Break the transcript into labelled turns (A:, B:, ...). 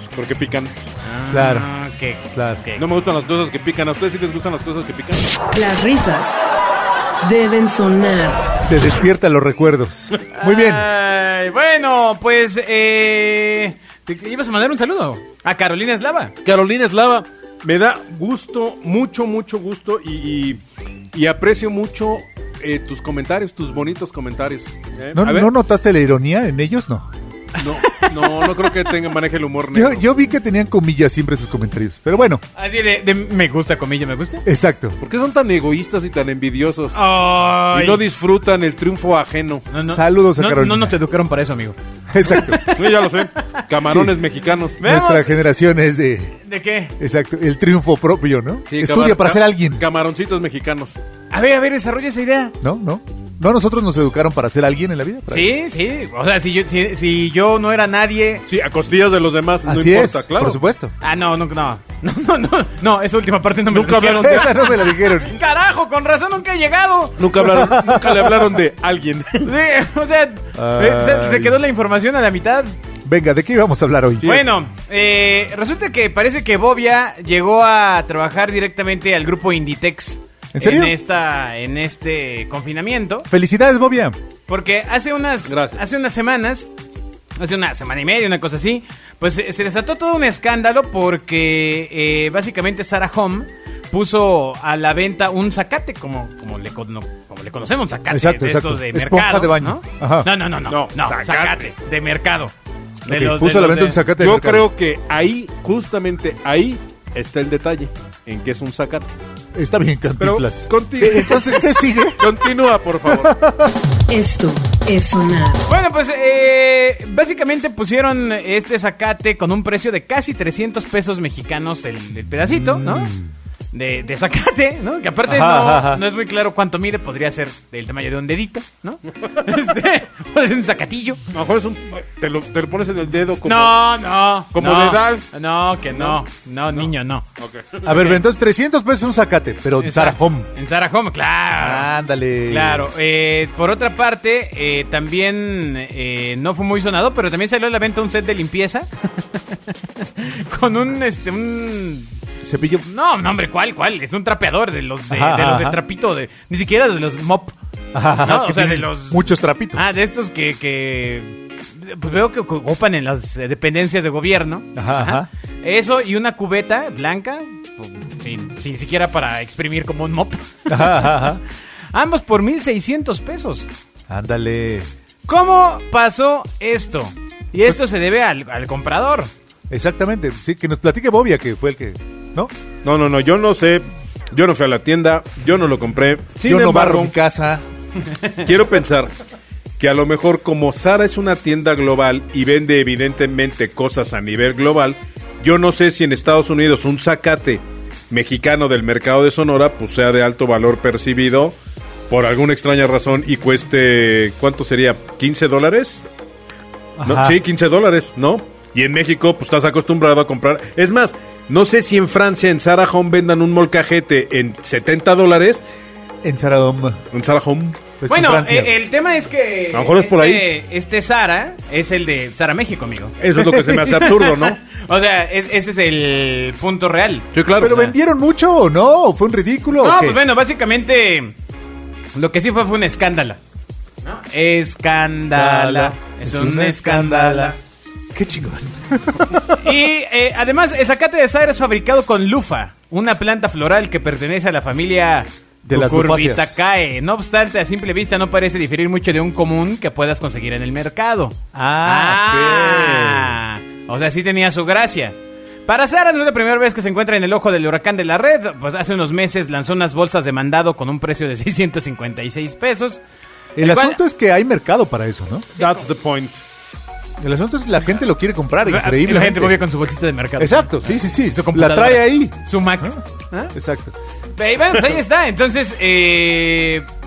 A: Porque pican.
B: Claro,
C: Ah, ok.
B: claro.
C: ok.
A: No me gustan las cosas que pican. ¿A ustedes sí les gustan las cosas que pican?
D: Las risas deben sonar.
B: Te despierta los recuerdos. Muy bien.
A: Ah.
C: Ay, bueno, pues eh, te te ibas a mandar un saludo a Carolina Eslava.
A: Carolina Eslava, me da gusto, mucho, mucho gusto y, y- y aprecio mucho eh, tus comentarios, tus bonitos comentarios. ¿eh?
B: ¿No,
A: A ver,
B: no notaste la ironía en ellos? No.
A: no, no, no creo que tengan maneje el humor
B: Yo,
A: negro.
B: yo vi que tenían comillas siempre sus comentarios. Pero bueno,
C: Así de, de me gusta, comilla, me gusta.
B: exacto.
A: ¿Por qué son tan egoístas y tan envidiosos?
C: Ay.
A: Y no disfrutan el triunfo ajeno.
C: No, no.
B: Saludos a
C: No,
B: Carolina.
C: No nos educaron para eso, amigo.
B: Exacto.
A: Sí, ya lo sé. Camarones
B: Sí.
A: mexicanos.
C: Veamos.
B: Nuestra generación es de.
C: ¿De qué?
B: Exacto, el triunfo propio, ¿no?
A: Sí,
B: Estudia
A: camar-
B: para ser
A: ca-
B: alguien.
A: Camaroncitos mexicanos.
C: A ver, a ver, desarrolla esa idea.
B: ¿No? ¿No? ¿No nosotros nos educaron para ser alguien en la vida? Para-
C: Sí, sí. O sea, si yo, si, si yo no era nadie.
A: Sí, a costillas de los demás, no
B: Así
A: importa,
B: es,
A: claro.
B: por supuesto.
C: Ah, no, no, no. No, no, no. No, esa última parte no me
A: Nunca
C: dijeron.
A: hablaron
B: Esa no me la dijeron.
C: Carajo, con razón nunca he llegado.
A: Nunca hablaron, nunca le hablaron de alguien.
C: Sí, o sea, eh, se, se quedó la información a la mitad.
B: Venga, ¿de qué íbamos a hablar hoy?
A: Sí.
C: Bueno, eh, resulta que parece que Bobia llegó a trabajar directamente al grupo Inditex.
B: ¿En serio?
C: esta, en este confinamiento.
B: Felicidades, Bobia.
C: Porque hace unas,
A: Gracias.
C: hace unas semanas, hace una semana y media, una cosa así, pues se se desató todo un escándalo porque eh, básicamente Sarah Home puso a la venta un zacate, como, como, le, cono- como le conocemos, zacate
B: Exacto,
C: de
B: exacto.
C: estos de
B: Esponja
C: mercado.
B: de baño.
C: ¿no?
B: Ajá.
C: no, no, no, no,
A: No,
C: no,
A: zacate.
C: zacate de mercado. De
B: Ok,
C: los- de
B: puso a la
C: los
B: venta
C: de-
B: un sacate de
A: Yo
B: mercado.
A: creo que ahí, justamente ahí, está el detalle. En que es un sacate.
B: Está bien,
A: Pero
B: Cantinflas.
A: conti-
B: Eh, Entonces, ¿qué sigue?
A: continúa, por favor.
D: Esto es sonar.
C: Bueno, pues eh, básicamente pusieron este zacate con un precio de casi 300 pesos mexicanos el, el pedacito, ¿no? De, de zacate, ¿no? Que aparte
B: Mm. Ajá,
C: no,
B: ajá, ajá.
C: no es muy claro cuánto mide, podría ser del tamaño de un dedito, ¿no? Este, puede ser un zacatillo.
A: A lo mejor es un... Te lo, te lo pones en el dedo como...
C: no, no.
A: como
C: no,
A: de edad.
C: No, que no. No, niño, no.
A: Ok.
B: A ver, entonces 300 pesos un sacate, pero en Zara Home. Ah,
C: En Sarah Home, claro.
B: Ándale.
C: Claro, eh, por otra parte, eh, también eh, no fue muy sonado, pero también salió a la venta un set de limpieza con un, este, un...
B: Cepillo.
C: No, no, hombre, ¿cuál, cuál? Es un trapeador de los de,
B: Ajá,
C: de los de
B: ajá.
C: trapito, de, ni siquiera de los mop.
B: Ajá,
C: No,
B: que
C: o sea, de
B: tienen
C: los...
B: Muchos trapitos.
C: Ah, de estos que... que pues veo que ocupan en las eh, dependencias de gobierno.
B: Ajá, ajá.
C: Eso y una cubeta blanca, pues, sin, sin siquiera para exprimir como un mop.
B: Ajá, ajá, ajá.
C: Ambos por 1.600 pesos.
B: Ándale.
C: ¿Cómo pasó esto? Y esto se debe al, al comprador.
B: Exactamente. Sí, que nos platique Bobia, que fue el que. ¿No?
A: No, no, no, yo no sé. Yo no fui a la tienda, yo no lo compré. Sin
B: Yo no barro
A: embargo,
B: en casa.
A: Quiero pensar que a lo mejor como Sara es una tienda global y vende evidentemente cosas a nivel global, yo no sé si en Estados Unidos un zacate mexicano del mercado de Sonora pues sea de alto valor percibido por alguna extraña razón y cueste, ¿cuánto sería? ¿15 dólares? No,
B: Ajá.
A: sí, 15 dólares, ¿no? Y en México, pues estás acostumbrado a comprar. Es más, no sé si en Francia, en Sara Home, vendan un molcajete en 70 dólares.
B: En Zara Home.
A: En Sara Home.
B: Pues, en
C: bueno,
B: Francia.
C: eh, el tema es que.
A: A lo mejor es por
C: este- Este Sara es el de Sara México, amigo.
A: Eso es lo que se me hace absurdo, ¿no?
C: O sea, es- ese es el punto real.
A: Sí, claro.
B: ¿Pero vendieron mucho o no? ¿O ¿Fue un ridículo? o
C: No,
B: qué?
C: pues bueno, básicamente. Lo que sí fue fue un escándalo. ¿no? Escándala. Es, un escándalo.
B: Qué chingón.
C: Y eh, además, el zacate de Sara es fabricado con lufa, una planta floral que pertenece a la familia
B: De las
C: Cucurbitaceae. No obstante, a simple vista no parece diferir mucho de un común que puedas conseguir en el mercado.
B: Ah,
C: Ah, O sea, sí tenía su gracia. Para Sara no es la primera vez que se encuentra en el ojo del huracán de la red, pues hace unos meses lanzó unas bolsas de mandado con un precio de 656 pesos.
B: El
C: cual-
B: asunto es que hay mercado para eso, ¿no?
A: That's the point.
B: El asunto es la gente lo quiere comprar, increíble.
C: La gente bobia con su bolsita de mercado.
B: Exacto, sí, sí, sí.
C: Su
B: la
C: computadora.
B: trae ahí.
C: Su Mac. ¿Ah?
B: Exacto.
C: Eh, bueno, pues ahí está. Entonces, eh,